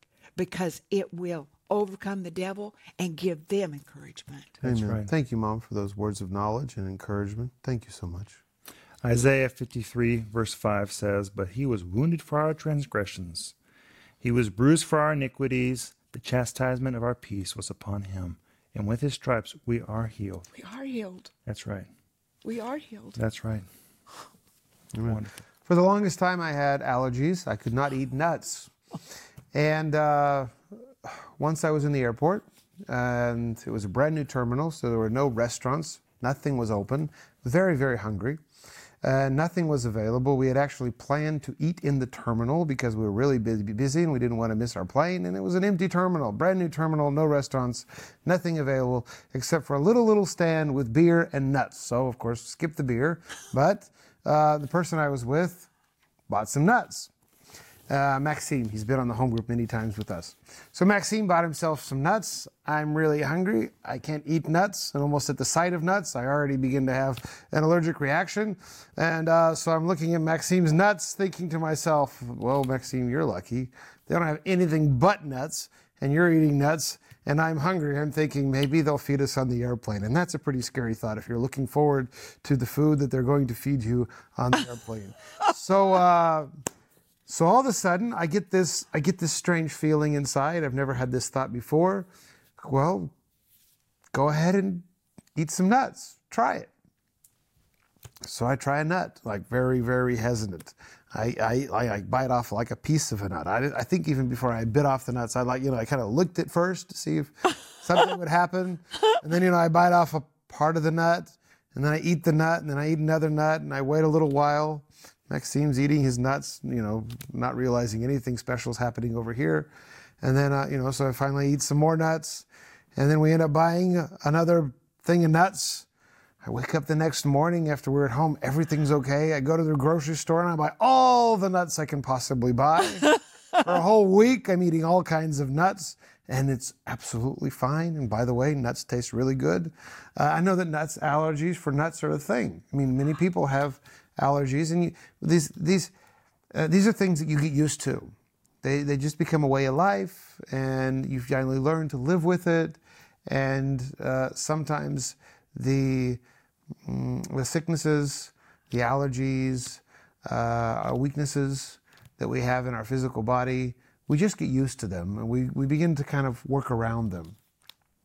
because it will overcome the devil and give them encouragement. That's Amen. right. Thank you, Mom, for those words of knowledge and encouragement. Thank you so much. Isaiah 53, verse 5 says, But he was wounded for our transgressions, he was bruised for our iniquities. The chastisement of our peace was upon him, and with his stripes we are healed. We are healed. That's right. We are healed. That's right. Wonderful. For the longest time, I had allergies. I could not eat nuts. And uh, once I was in the airport, and it was a brand new terminal, so there were no restaurants, nothing was open. Very, very hungry. Uh, nothing was available. We had actually planned to eat in the terminal because we were really busy, busy and we didn't want to miss our plane. And it was an empty terminal, brand new terminal, no restaurants, nothing available except for a little, little stand with beer and nuts. So, of course, skip the beer. But uh, the person I was with bought some nuts uh, Maxime. He's been on the home group many times with us. So Maxime bought himself some nuts. I'm really hungry. I can't eat nuts. And almost at the sight of nuts, I already begin to have an allergic reaction. And uh, so I'm looking at Maxime's nuts, thinking to myself, well, Maxime, you're lucky. They don't have anything but nuts, and you're eating nuts and I'm hungry. I'm thinking maybe they'll feed us on the airplane. And that's a pretty scary thought if you're looking forward to the food that they're going to feed you on the airplane. so, uh, so all of a sudden, I get this, I get this strange feeling inside. I've never had this thought before. Well, go ahead and eat some nuts. Try it. So I try a nut, like very, very hesitant. I, I, I bite off like a piece of a nut. I, I think even before I bit off the nuts, I like, you know, I kind of looked at first to see if something would happen. And then, you know, I bite off a part of the nut and then I eat the nut and then I eat another nut and I wait a little while Maxime's eating his nuts, you know, not realizing anything special is happening over here. And then, uh, you know, so I finally eat some more nuts. And then we end up buying another thing of nuts. I wake up the next morning after we're at home, everything's okay. I go to the grocery store and I buy all the nuts I can possibly buy. For a whole week, I'm eating all kinds of nuts and it's absolutely fine. And by the way, nuts taste really good. Uh, I know that nuts allergies for nuts are a thing. I mean, many people have allergies, and you, these these uh, these are things that you get used to. They they just become a way of life, and you finally learn to live with it. And uh, sometimes the mm, the sicknesses, the allergies, uh, our weaknesses that we have in our physical body, we just get used to them, and we we begin to kind of work around them.